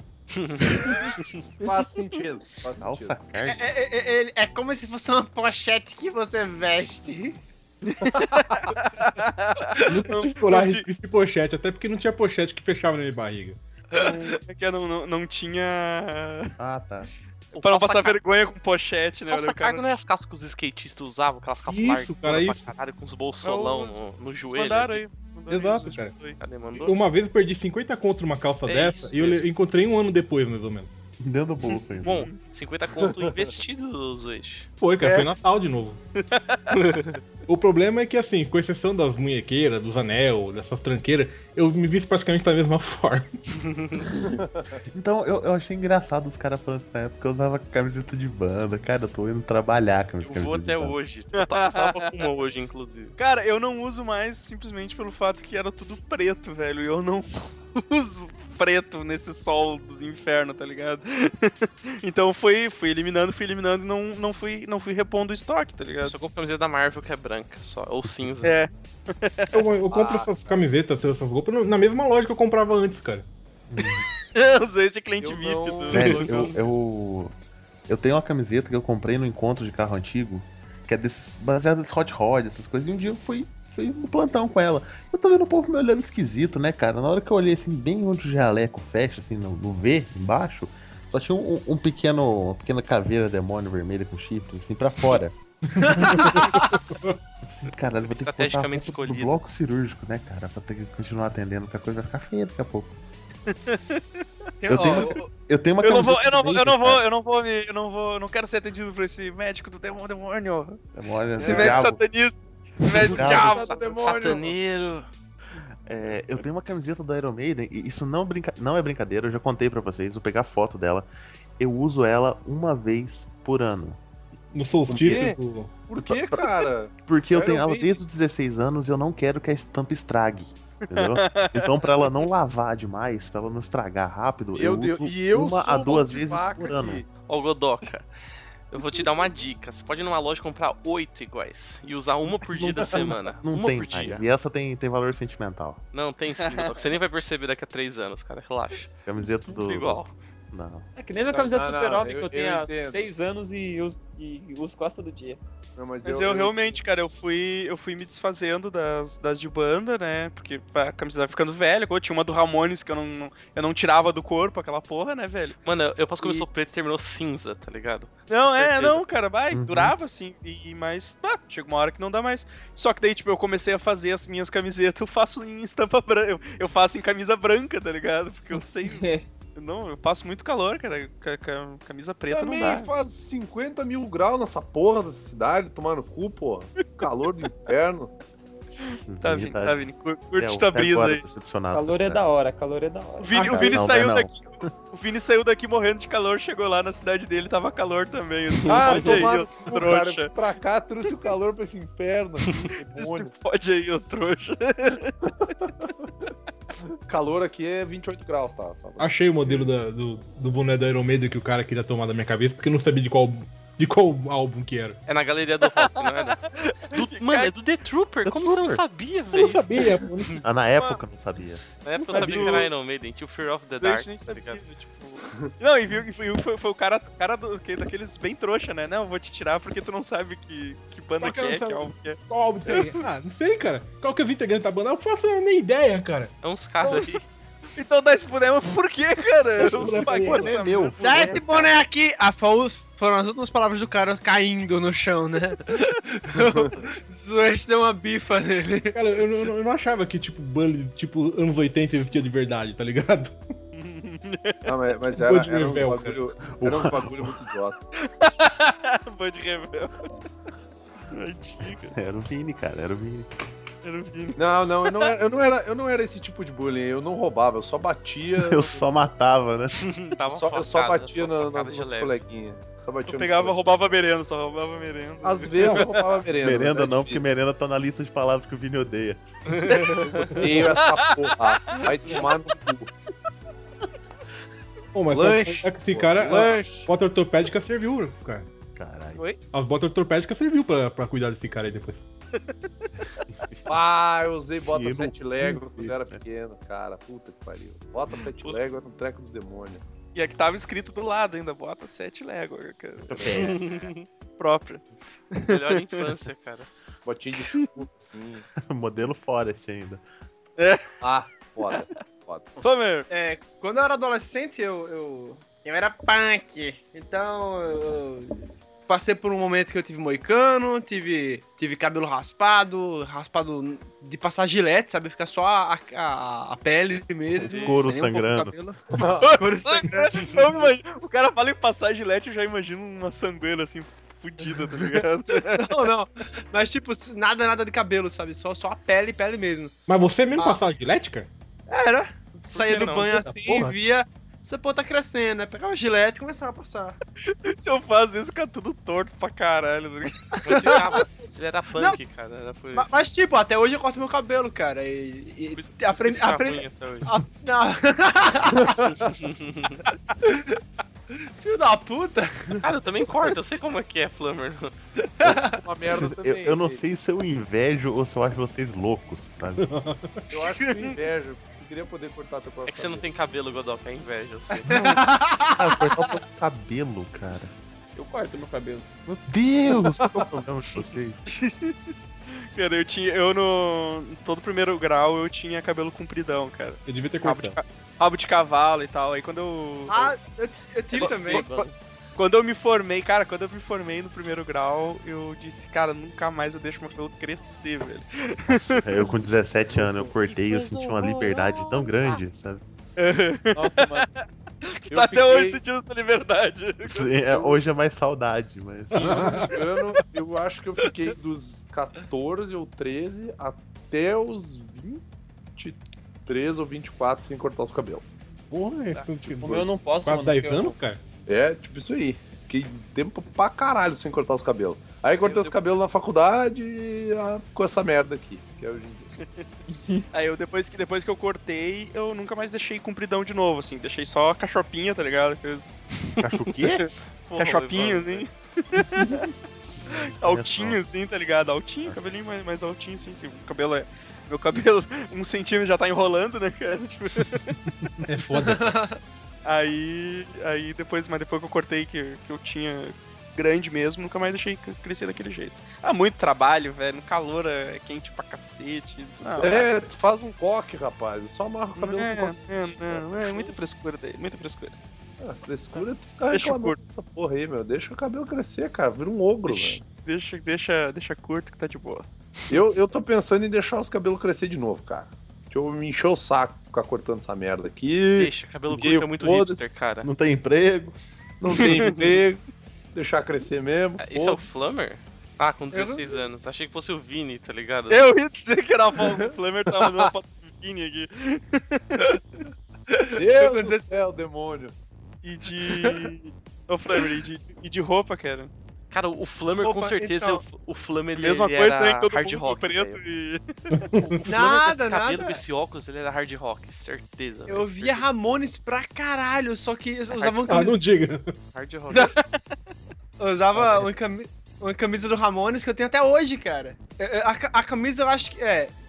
Faz sentido. Faz Calça sentido. É, carga. é- é- é- é como se fosse uma pochete que você veste. Nunca tive coragem de vestir pochete, até porque não tinha pochete que fechava na minha barriga. É que não, não, não tinha. Ah, tá. O Pra não passar car- vergonha com pochete, né? Calça cara- não é as calças que os skatistas usavam, aquelas calças Isso, largas cara, pra isso. caralho, com os bolsolão Não, no, no joelho. mandaram aí. Exato, cara. Cadê? Uma vez eu perdi 50 conto numa calça É dessa isso e eu mesmo. encontrei um ano depois, mais ou menos. Dentro do bolso ainda. Bom, 50 conto investido, Zwist. Foi, cara, É. foi Natal de novo. o problema é que, assim, com exceção das munhequeiras, dos anel, dessas tranqueiras, eu me visto praticamente da mesma forma. Então, eu, eu achei engraçado os caras falando assim, na época eu usava camiseta de banda. Cara, eu tô indo trabalhar com as Eu camisetas vou de até banda. hoje. Eu ta- tava com uma hoje, inclusive. Cara, eu não uso mais simplesmente pelo fato que era tudo preto, velho. E eu não uso preto nesse sol dos infernos, tá ligado? então fui, fui eliminando, fui eliminando e não, não, fui, não fui repondo o estoque, tá Eu ligado? só compro camiseta da Marvel que é branca, só. Ou cinza. É. Eu, eu compro Ah, essas camisetas, essas roupas, na mesma loja que eu comprava antes, cara. Usei esse cliente Eu VIP não- do. Velho, eu, eu, eu tenho uma camiseta que eu comprei no encontro de carro antigo, que é desse, baseada nesse hot rod, essas coisas, e um dia eu fui, fui no plantão com ela. Eu tô vendo o povo me olhando esquisito, né, cara? Na hora que eu olhei assim, bem onde o jaleco fecha, assim, no, no V, embaixo, só tinha um, um pequeno, uma pequena caveira demônio vermelha com chifres, assim, pra fora. assim, caralho, vou ter que botar a do bloco cirúrgico, né, cara? Pra ter que continuar atendendo, porque a coisa vai ficar feia daqui a pouco. Eu tenho uma, eu- eu tenho uma eu não vou, eu não, vou- eu não vou, eu não vou me, eu não vou, eu não quero ser atendido por esse médico do demônio, demônio. Esse do médico satanista, demônio. Sataneiro. É, eu tenho uma camiseta do Iron Maiden e isso não, brinca... não é brincadeira, eu já contei pra vocês, vou pegar foto dela. Eu uso ela uma vez por ano. No quê? solstício. do- Por que, cara? Porque eu tenho ela desde os 16 anos e eu não quero que a estampa estrague. Entendeu? então, pra ela não lavar demais, pra ela não estragar rápido, eu Deus. uso E eu uma a duas vezes por ano. Ó, Godoka. Eu vou te dar uma dica. Você pode ir numa loja comprar oito iguais. E usar uma por dia da semana. Não uma tem por mais. dia. E essa tem, tem valor sentimental. Não, tem sim, Godoka. Você nem vai perceber daqui a três anos, cara. Relaxa. Camiseta do. Igual. Não. É que nem minha camiseta não, não, super-homem que eu- eu tenho eu há. 6 anos e uso, e uso quase todo dia. Não, mas, Mas eu, realmente, cara, eu fui, eu fui me desfazendo das, das de banda, né? Porque a camiseta vai ficando velha. Pô, tinha uma do Ramones que eu não, não- eu não tirava do corpo, aquela porra, né, velho? Mano, eu posso E- começar preto e terminou cinza, tá ligado? Não, Com é, certeza. não, cara, vai, Uhum. durava assim, e, mas ah, chega uma hora que não dá mais. Só que daí, tipo, eu comecei a fazer as minhas camisetas, eu faço em estampa branca, eu, eu faço em camisa branca, tá ligado? Porque eu sei, eu não, eu passo muito calor, cara, ca- ca- camisa preta Também não dá. faz 50 mil graus nessa porra dessa cidade, tomar no cu, porra. Calor do inferno. Tá, Vini Vini, tá, Vini, cur- curte é, tua brisa aí. calor é da hora, calor é da hora. O Vini, Ah, o Vini não, saiu não. daqui. O Vini saiu daqui morrendo de calor, chegou lá na cidade dele, tava calor também. Disse, Ah, "Fode aí, ô trouxa. cara. Pra cá trouxe o calor pra esse inferno. aqui, Se fode aí, ô trouxa. Calor aqui é 28 graus, tá? tá. Achei o modelo da- do, do boné da Iron Maiden que o cara queria tomar da minha cabeça, porque eu não sabia de qual, de qual álbum que era. É na galeria do rock, não é? Do- mano, é do The Trooper. The Como você não Trooper. sabia, Eu não velho? sabia, não- Ah, na época eu não sabia. Na época eu sabia o- que era Iron Maiden. Tinha o Fear of the Dark, nem tá sabia, ligado? tipo... Não, e viu, e foi, foi, foi o cara, cara do, que, daqueles bem trouxa, né? Não, eu vou te tirar porque tu não sabe que, que banda que que eu é, não que álbum que é. Qual álbum é? Ah, não sei, cara. Qual que é os integrantes da banda? Eu faço nem ideia, cara. É uns caras aí. Então dá esse boné, mas por que, cara? Eu saco foi- essa é meu. Dá esse boné aqui! Ah, foi os- foram as últimas palavras do cara caindo no chão, né? o deu uma bifa nele. Cara, eu, não- eu não achava que, tipo, banda, tipo, anos 80 existia de verdade, tá ligado? Não, mas, mas Um era, de era, revel, bagulho, era uns bagulho muito idiota. Band Rebel. Antiga, Era o Vini, cara, era o Vini. era o Vini. Não, não, eu não, era, eu, não era, eu não era esse tipo de bullying. Eu não roubava, eu só batia. Eu só matava, né? Tava só, eu só focado, batia na, focado nas coleguinhas. Só batia Eu pegava, roubava merenda, só roubava merenda. Às vezes eu roubava merenda. Merenda é não, porque difícil. merenda tá na lista de palavras que o Vini odeia. Odeio essa porra. Vai tomar no cu. Pô, mas Lanche, é que esse cara, a lanche. bota ortopédica serviu, cara. Caralho. Oi? As botas ortopédicas serviu pra, pra cuidar desse cara aí depois. Ah, eu usei bota Sim, 7 no- Lego quando eu era pequeno, cara. Puta que pariu. Bota 7 Lego era um treco do demônio. E aqui tava escrito do lado ainda, bota 7 Lego, cara. É. Própria. Melhor infância, cara. Botinha de puta, assim. Modelo Forest ainda. Ah, foda. Foda. Flamer, É, quando eu era adolescente, eu, eu, eu era punk. Então, eu passei por um momento que eu tive moicano, tive, tive cabelo raspado, raspado de passar gilete, sabe? Ficar só a, a, a pele mesmo. Couro um sangrando. cabelo. Couro sangrando. o cara fala em passar gilete, eu já imagino uma sangueira assim, fudida, tá ligado? Não, não. Mas, tipo, nada, nada de cabelo, sabe? Só, só a pele, pele mesmo. Mas você mesmo Ah. passava gilete, cara? Era. Saía do não? banho assim, porra. via. Essa porra tá crescendo, né? Pegava o gilete e começava a passar. Se eu faço isso, fica tudo torto pra caralho. tá? Mas ele era- punk, cara. Era por Ma- isso. Mas, tipo, até hoje eu corto meu cabelo, cara. E. e isso- aprendi. aprendi a- não. Filho da puta! Cara, eu também corto, eu sei como é que é, Flammer. Uma merda Eu, também. eu não assim. sei se eu invejo ou se eu acho vocês loucos, sabe? Eu acho que eu invejo. Eu queria poder cortar teu próprio É que você não tem cabelo, Godok, é inveja, eu sei. Ah, cortar um pouco o cabelo, cara. Eu corto meu cabelo. Meu Deus, qual que é o problema de vocês? Cara, eu tinha. Eu no. Todo primeiro grau eu tinha cabelo compridão, cara. Eu devia ter Rabo de, cortado. rabo de cavalo e tal. Aí quando eu. Ah, eu, eu tive Nossa, também. Mano, Quando eu me formei, cara, quando eu me formei no primeiro grau, eu disse, cara, nunca mais eu deixo meu cabelo crescer, velho. Eu com 17 anos, eu cortei e eu senti uma liberdade tão grande, sabe? Nossa, mano. Eu tá até fiquei- hoje sentindo essa liberdade. Sim, é, hoje é mais saudade, mas. Se não me engano, eu acho que eu fiquei dos 14 ou 13 até os 23 ou 24 sem cortar os cabelos. Porra, não tinha. O meu eu não posso, Quase mano. 10 porque eu- anos, cara? É, tipo isso aí. Fiquei tempo pra caralho sem cortar os cabelos. Aí cortei os cabelos na faculdade e ah, ficou essa merda aqui, que é hoje em dia. Aí eu, depois que, depois que eu cortei, eu nunca mais deixei compridão de novo, assim. Deixei só cachopinha, tá ligado? Fez Acho o quê? cachopinho, assim. altinho, assim, tá ligado? Altinho, cabelinho mais, mais altinho, assim. O cabelo é... Meu cabelo, um centímetro já tá enrolando, né, cara? Tipo, É foda. Aí, aí depois, mas depois que eu cortei que, que eu tinha grande mesmo, nunca mais deixei crescer daquele jeito. Ah, muito trabalho, velho. No calor é quente pra cacete. Não, É, tu faz um coque, rapaz. Só amarra o cabelo é, coque. é, não, é muita frescura daí, muita frescura. Ah, frescura é tu ficar Deixa reclamando curto. dessa porra aí, meu. Deixa o cabelo crescer, cara. Vira um ogro, Deixa, velho. deixa, deixa, deixa curto que tá de boa. Eu, eu tô pensando em deixar os cabelos crescer de novo, cara. Deixa eu me encher o saco ficar cortando essa merda aqui. Deixa, cabelo curto é muito hipster, cara. Não tem emprego. Não tem emprego. Deixar crescer mesmo. Esse é o foda-se. Flammer? Ah, com 16 anos. Achei que fosse o Vini, tá ligado? Eu ia dizer que era a. O Flamer tá mandando uma foto do Vini aqui. Deus do céu, demônio. E de. Ô, Flamer, e de, e de roupa, cara. Cara, o Flammer com Opa, certeza, então. o, o Flammer ele, Mesma ele coisa era também que todo hard mundo rock, preto e. O Flammer com Nada, esse cabelo, nada. com esse óculos, ele era hard rock, certeza. Eu velho, via certeza. Ramones pra caralho, só que usavam Ah, não diga. Hard rock. eu usava uma, cami- uma camisa do Ramones que eu tenho até hoje, cara. É, é, A, ca- a camisa eu acho que. É.